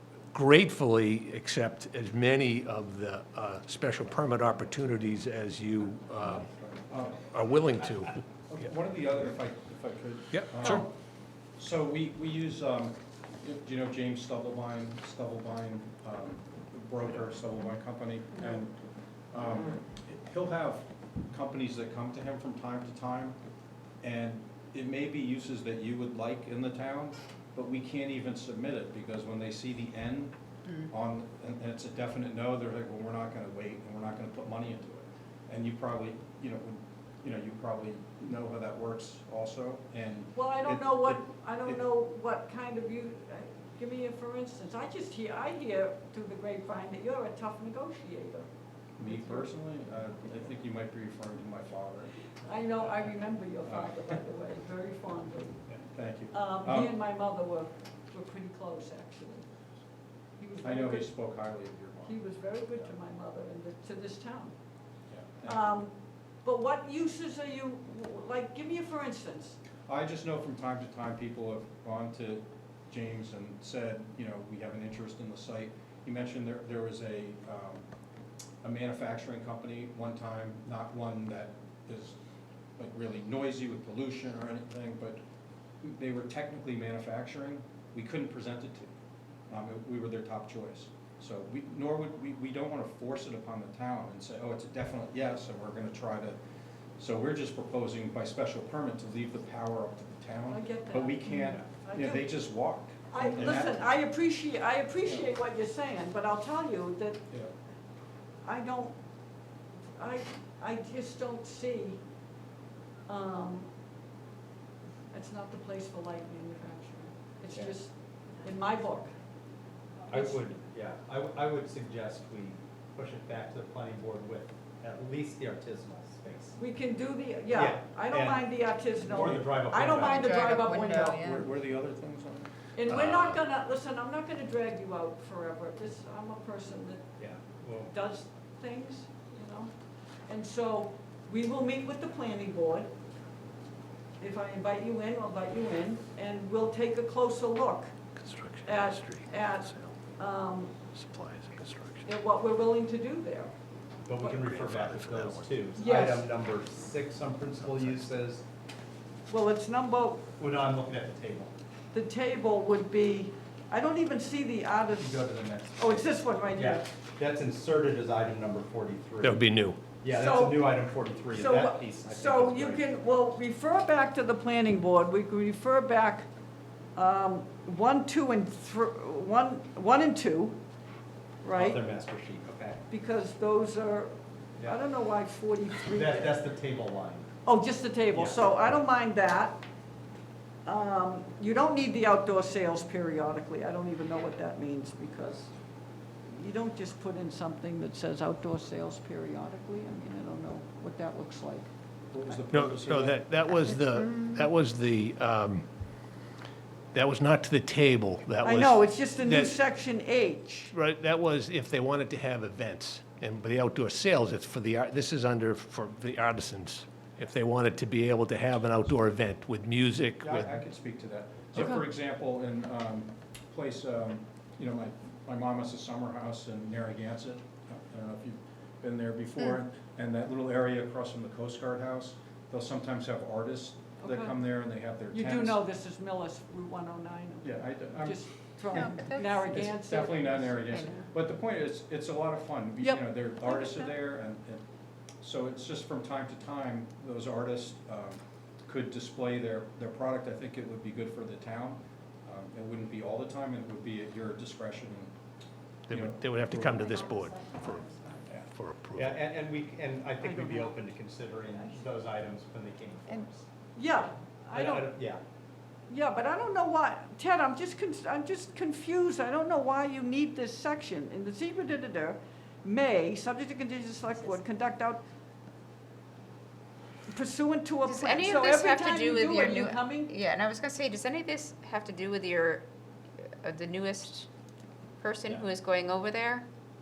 gratefully accept as many of the, uh, special permit opportunities as you, uh, are willing to. Okay, One of the other, if I, if I could. Yeah, Um, sure. So we, we use, um, do you know James Stubblebine, Stubblebine, um, broker, Stubblebine Company? And, um, he'll have companies that come to him from time to time, and it may be uses that you would like in the town, but we can't even submit it, because when they see the N on, and and it's a definite no, they're like, well, we're not gonna wait, and we're not gonna put money into it. And you probably, you know, would- you know, you probably know how that works also, and. Well, I it- don't know what, it- I it- don't know what kind of you, uh, give me, a for instance, I just hear, I hear through the grapevine that you're a tough negotiator. Me personally, uh, I think you might be referring to my father. I know, I remember your Oh. father, by the way, very fondly. Thank you. Um, Um, He and my mother were, were pretty close, actually. He was I very know he good- spoke highly of your He mom. was very good to my mother and the- to this town. Yeah, thank you. Um, But what uses are you, like, give me a for instance. I just know from time to time, people have gone to James and said, you know, we have an interest in the site. You mentioned there, there was a, um, a manufacturing company one time, not one that is like really noisy with pollution or anything, but they were technically manufacturing, we couldn't present it to them. Um, we were their top choice. So we, nor would, we, we don't wanna force it upon the town and say, oh, it's a definite yes, and we're gonna try to. So we're just proposing by special permit to leave the power up to the town. I get But that. we can't, I you know, do. they just walk. I, And that- listen, I appreciate, I appreciate what you're saying, but I'll tell you that Yeah. I don't, I, I just don't see, um, it's not the place for light manufacturing. It's Yeah. just, in my book. I would, yeah, I, w- I would suggest we push it back to the planning board with at least the artisanal space. We can do the, yeah, Yeah, I don't and- mind the Or the artisanal. drive-up I don't window. mind the Drive-up drive-up window, window. yeah. Where, where are the other things on? And we're not Uh, gonna, listen, I'm not gonna drag you out forever. This, I'm a person that Yeah, well, does things, you know? And so, we will meet with the planning board. If I invite you in, I'll invite you in, and we'll take a closer look Construction At- industry, at- sale, um, supplies and construction. at what we're willing to do there. but we can refer back to Grandfather for that those one. two. Yes. Item number six on principal uses, Well, it's number, well, no, I'm looking at the table. the table would be, I don't even see the You artist, go to the next. oh, it's this one right Yeah, here. that's inserted as item number forty-three. That would be new. Yeah, that's So- a new item forty-three, So, that what- piece, I think so is you great. can, well, refer back to the planning board, we can refer back, um, one, two, and thr- one, one and two, Author right? master sheet, okay. Because those are, I Yeah, don't know why forty-three. that, that's the table line. Oh, just the table, Yeah. so I don't mind that. Um, You don't need the outdoor sales periodically, I don't even know what that means, because you don't just put in something that says outdoor sales periodically, I mean, I don't know what that looks like. What was the No, purpose of no, that, that was the, that was the, um, that was not to the table, that was. I know, it's just a new that- section H. Right, that was if they wanted to have events, and by the outdoor sales, it's for the, art. this is under, for the artisans. If they wanted to be able to have an outdoor event with music, Yeah, with, I- I could speak to that. So Okay. for example, in um, place, um, you know, my, my mom has a summer house in Narragansett. I don't know if you've been there before. Hmm. And that little area across from the Coast Guard House, they'll sometimes have artists that Okay. come there and they have their tents. You do know this is Millis, Route one oh nine, Um, Yeah, I, am just from No, but that's- Narragansett. it's definitely not Narragansett. I know. But the point is, it's a lot of fun. You Yep. know, there are artists are that. there and, and, so it's just from time to time, those artists, um, could display their, their product. I think it would be good for the town. Um, It wouldn't be all the time and it would be at your discretion. they would, they would have to come to this board for, Yeah. for approval. Yeah, and, and we, and I think I we'd be don't know. open to considering those items when they came And- forward. Yeah, I don't. Yeah, Yeah, but I don't know why, Ted, I'm just, con- I'm just confused, I don't know why you need this section. In the zebra da-da-da, may, subject to conditions of select board, conduct out pursuant to a Does plan. any So of this every have to time do you with your it, you new- coming? Yeah, and I was gonna say, does any of this have to do with your, uh, the newest person who is going over there?